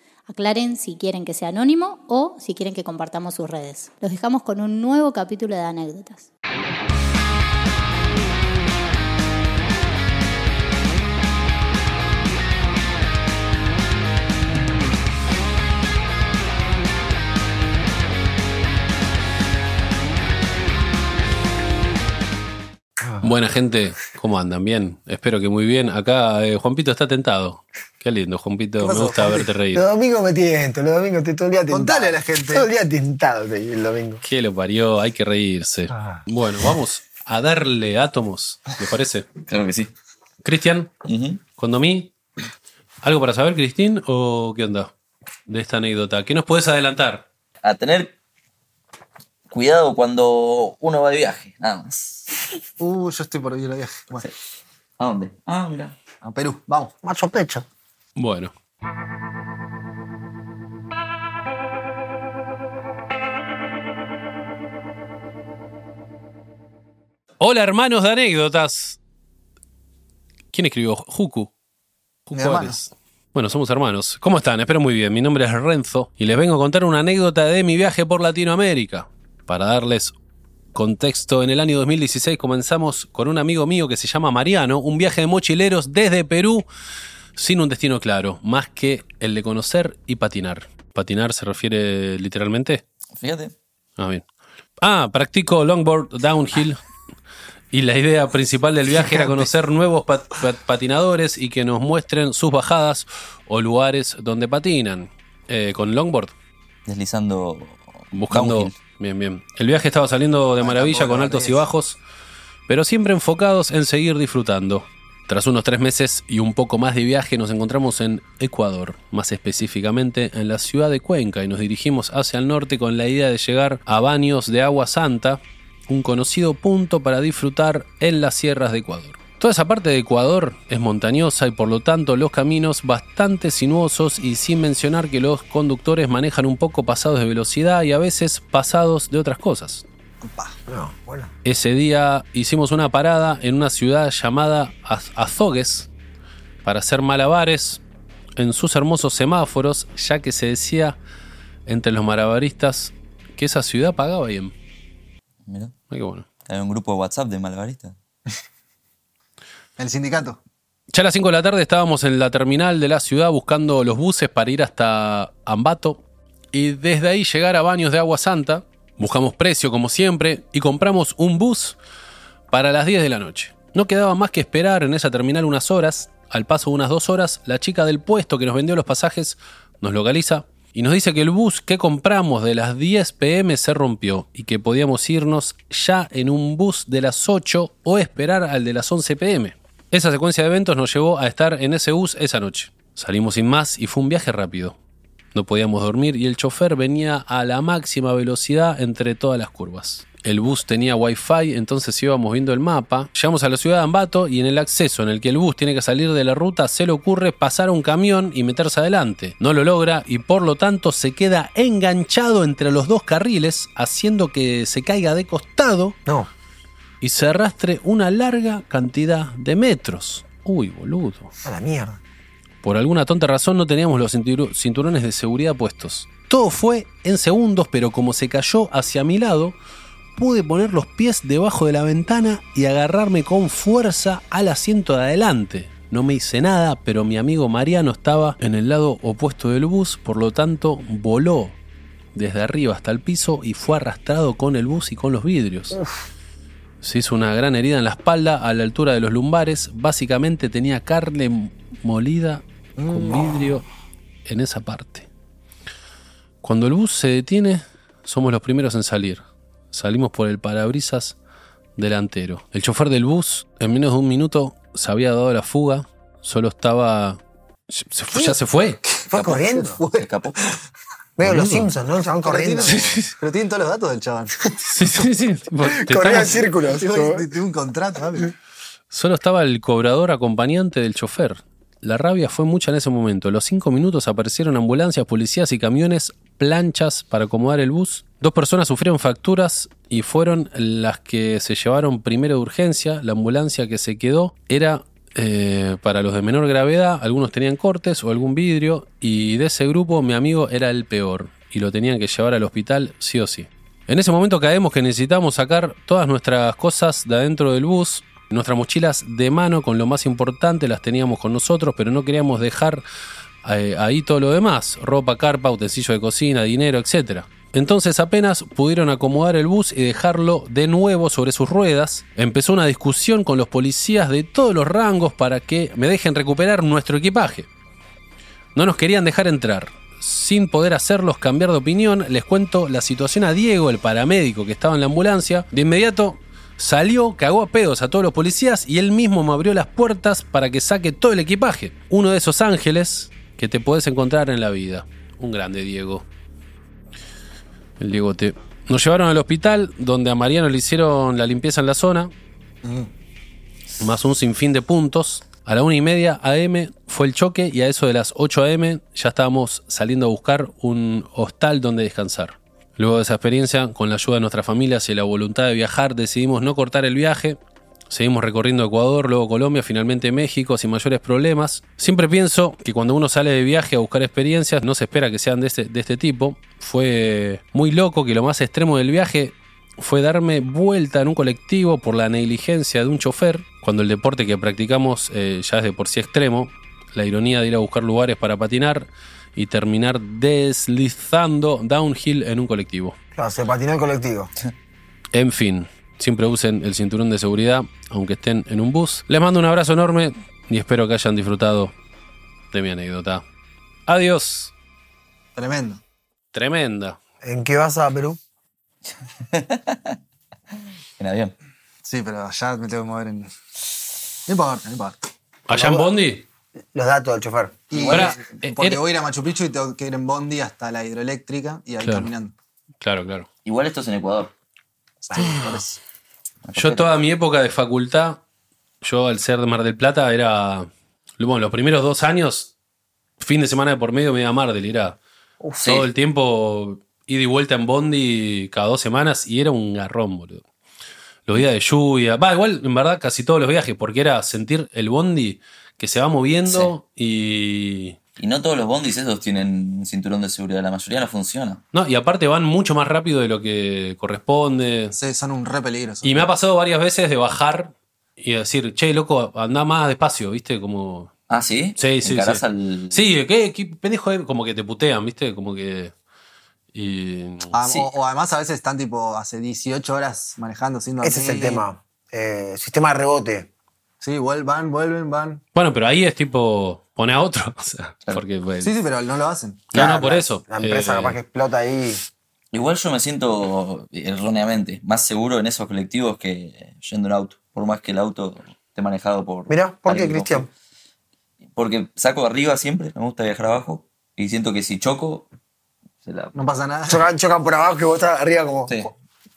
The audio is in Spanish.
Aclaren si quieren que sea anónimo o si quieren que compartamos sus redes. Los dejamos con un nuevo capítulo de anécdotas. Buena gente, ¿cómo andan? Bien, espero que muy bien. Acá eh, Juanpito está tentado. Qué lindo, Juanpito, me pasó, gusta Juanpi? verte reír. Los domingos me tiento, los domingos estoy todo el día tentado. Contale a la gente. Todo el día tentado estoy el domingo. ¿Qué lo parió? Hay que reírse. Ah. Bueno, vamos a darle átomos, ¿le parece? Claro que sí. Cristian, Ujú. Condomí, ¿algo para saber, Cristín? ¿O qué onda de esta anécdota? ¿Qué nos puedes adelantar? A tener cuidado cuando uno va de viaje, nada más. Uh, yo estoy por ir a viaje. Bueno, ¿A dónde? Ah, mira. a Perú, vamos. Más sospecho. Bueno, Hola, hermanos de anécdotas. ¿Quién escribió? Juku. Mi Juku hermano. Ares. Bueno, somos hermanos. ¿Cómo están? Espero muy bien. Mi nombre es Renzo y les vengo a contar una anécdota de mi viaje por Latinoamérica. Para darles contexto, en el año 2016 comenzamos con un amigo mío que se llama Mariano, un viaje de mochileros desde Perú sin un destino claro, más que el de conocer y patinar. ¿Patinar se refiere literalmente? Fíjate. Ah, bien. Ah, practico longboard downhill. Y la idea principal del viaje era conocer nuevos pat- pat- patinadores y que nos muestren sus bajadas o lugares donde patinan. Eh, con longboard, Deslizando. buscando. downhill. Bien, bien. El viaje estaba saliendo de maravilla tampoco con lo altos y parece. bajos, pero siempre enfocados en seguir disfrutando. Tras unos tres meses y un poco más de viaje, nos encontramos en Ecuador, más específicamente en la ciudad de Cuenca, y nos dirigimos hacia el norte con la idea de llegar a Baños de Agua Santa, un conocido punto para disfrutar en las sierras de Ecuador. Toda esa parte de Ecuador es montañosa y por lo tanto los caminos bastante sinuosos y sin mencionar que los conductores manejan un poco pasados de velocidad y a veces pasados de otras cosas. Pa. No, bueno. Ese día hicimos una parada en una ciudad llamada Az- Azogues para hacer malabares en sus hermosos semáforos, ya que se decía entre los malabaristas que esa ciudad pagaba bien. Mira. Ay, qué bueno. Hay un grupo de WhatsApp de malabaristas. El sindicato. Ya a las 5 de la tarde estábamos en la terminal de la ciudad buscando los buses para ir hasta Ambato y desde ahí llegar a Baños de Agua Santa. Buscamos precio como siempre y compramos un bus para las 10 de la noche. No quedaba más que esperar en esa terminal unas horas. Al paso de unas dos horas, la chica del puesto que nos vendió los pasajes nos localiza y nos dice que el bus que compramos de las 10 pm se rompió y que podíamos irnos ya en un bus de las 8 o esperar al de las 11 pm. Esa secuencia de eventos nos llevó a estar en ese bus esa noche. Salimos sin más y fue un viaje rápido. No podíamos dormir y el chofer venía a la máxima velocidad entre todas las curvas. El bus tenía wifi, entonces íbamos viendo el mapa. Llegamos a la ciudad de Ambato y en el acceso en el que el bus tiene que salir de la ruta se le ocurre pasar a un camión y meterse adelante. No lo logra y por lo tanto se queda enganchado entre los dos carriles, haciendo que se caiga de costado No. y se arrastre una larga cantidad de metros. Uy, boludo. A la mierda. Por alguna tonta razón no teníamos los cinturu- cinturones de seguridad puestos. Todo fue en segundos, pero como se cayó hacia mi lado, pude poner los pies debajo de la ventana y agarrarme con fuerza al asiento de adelante. No me hice nada, pero mi amigo Mariano estaba en el lado opuesto del bus, por lo tanto voló desde arriba hasta el piso y fue arrastrado con el bus y con los vidrios. Se hizo una gran herida en la espalda a la altura de los lumbares. Básicamente tenía carne m- molida con vidrio en esa parte. Cuando el bus se detiene, somos los primeros en salir. Salimos por el parabrisas delantero. El chofer del bus, en menos de un minuto, se había dado la fuga. Solo estaba. se- se fue- ¿Ya se fue? Fue corriendo. Se escapó. Veo los Simpsons, ¿no? Se van Pero corriendo. tiene- Pero tienen todos los datos del chaval. Sí, sí, sí. Tipo, te Corría en estamos- círculos. Tiene un contrato, ¿vale? Solo estaba el cobrador acompañante del chofer. La rabia fue mucha en ese momento. A los cinco minutos aparecieron ambulancias, policías y camiones, planchas para acomodar el bus. Dos personas sufrieron facturas y fueron las que se llevaron primero de urgencia. La ambulancia que se quedó era eh, para los de menor gravedad, algunos tenían cortes o algún vidrio y de ese grupo mi amigo era el peor y lo tenían que llevar al hospital sí o sí. En ese momento caemos que necesitamos sacar todas nuestras cosas de adentro del bus. Nuestras mochilas de mano con lo más importante las teníamos con nosotros, pero no queríamos dejar eh, ahí todo lo demás, ropa, carpa, utensilio de cocina, dinero, etc. Entonces apenas pudieron acomodar el bus y dejarlo de nuevo sobre sus ruedas, empezó una discusión con los policías de todos los rangos para que me dejen recuperar nuestro equipaje. No nos querían dejar entrar. Sin poder hacerlos cambiar de opinión, les cuento la situación a Diego, el paramédico que estaba en la ambulancia. De inmediato salió, cagó a pedos a todos los policías y él mismo me abrió las puertas para que saque todo el equipaje. Uno de esos ángeles que te podés encontrar en la vida. Un grande Diego. El Diego te. Nos llevaron al hospital donde a Mariano le hicieron la limpieza en la zona. Más un sinfín de puntos. A la una y media AM fue el choque y a eso de las 8 AM ya estábamos saliendo a buscar un hostal donde descansar. Luego de esa experiencia, con la ayuda de nuestras familias y la voluntad de viajar, decidimos no cortar el viaje. Seguimos recorriendo Ecuador, luego Colombia, finalmente México, sin mayores problemas. Siempre pienso que cuando uno sale de viaje a buscar experiencias, no se espera que sean de este, de este tipo. Fue muy loco que lo más extremo del viaje fue darme vuelta en un colectivo por la negligencia de un chofer, cuando el deporte que practicamos eh, ya es de por sí extremo, la ironía de ir a buscar lugares para patinar y terminar deslizando downhill en un colectivo. Claro, se patinó el colectivo. En fin, siempre usen el cinturón de seguridad, aunque estén en un bus. Les mando un abrazo enorme y espero que hayan disfrutado de mi anécdota. Adiós. Tremendo. Tremenda. ¿En qué vas a Perú? En avión. Sí, pero allá me tengo que mover en. No importa, no importa. ¿Allá en Bondi? Los datos del chofer. Y Ahora, eh, porque eh, voy a ir a Machu Picchu y tengo que ir en Bondi hasta la hidroeléctrica y ahí Claro. caminando. Claro, claro. Igual esto es en Ecuador. Por eso. Yo toda mi época de facultad, yo al ser de Mar del Plata era, bueno, los primeros dos años, fin de semana de por medio me iba a Mar del era Sí. todo el tiempo ida y vuelta en Bondi cada dos semanas y era un garrón, boludo. Los días de lluvia, va, igual en verdad casi todos los viajes, porque era sentir el Bondi que se va moviendo y... Y no todos los bondis esos tienen un cinturón de seguridad. La mayoría no funciona. No, y aparte van mucho más rápido de lo que corresponde. Sí, son un re peligroso. Y me ha pasado varias veces de bajar y decir, che, loco, anda más despacio, ¿viste? Como. Ah, ¿sí? Sí, sí, Encarás sí. al... Sí, ¿qué, qué pendejo es? Como que te putean, ¿viste? Como que. Y. Ah, Sí. o, o además a veces están tipo hace 18 horas manejando sin dormir. Ese es el tema. Eh, sistema de rebote. Sí, vuel- van, vuelven, van. Bueno, pero ahí es tipo. Pone a otro. o sea, porque. pues, Sí, sí, pero no lo hacen. no, Claro, no, por la- eso. La empresa Eh, capaz que explota ahí. Igual yo me siento erróneamente más seguro en esos colectivos que yendo en auto. Por más que el auto esté manejado por. Mirá, ¿por qué, alguien con- Cristian? Porque saco arriba siempre, no me gusta viajar abajo. Y siento que si choco, se la. No pasa nada. Chocan, chocan por abajo y vos estás arriba como. Sí.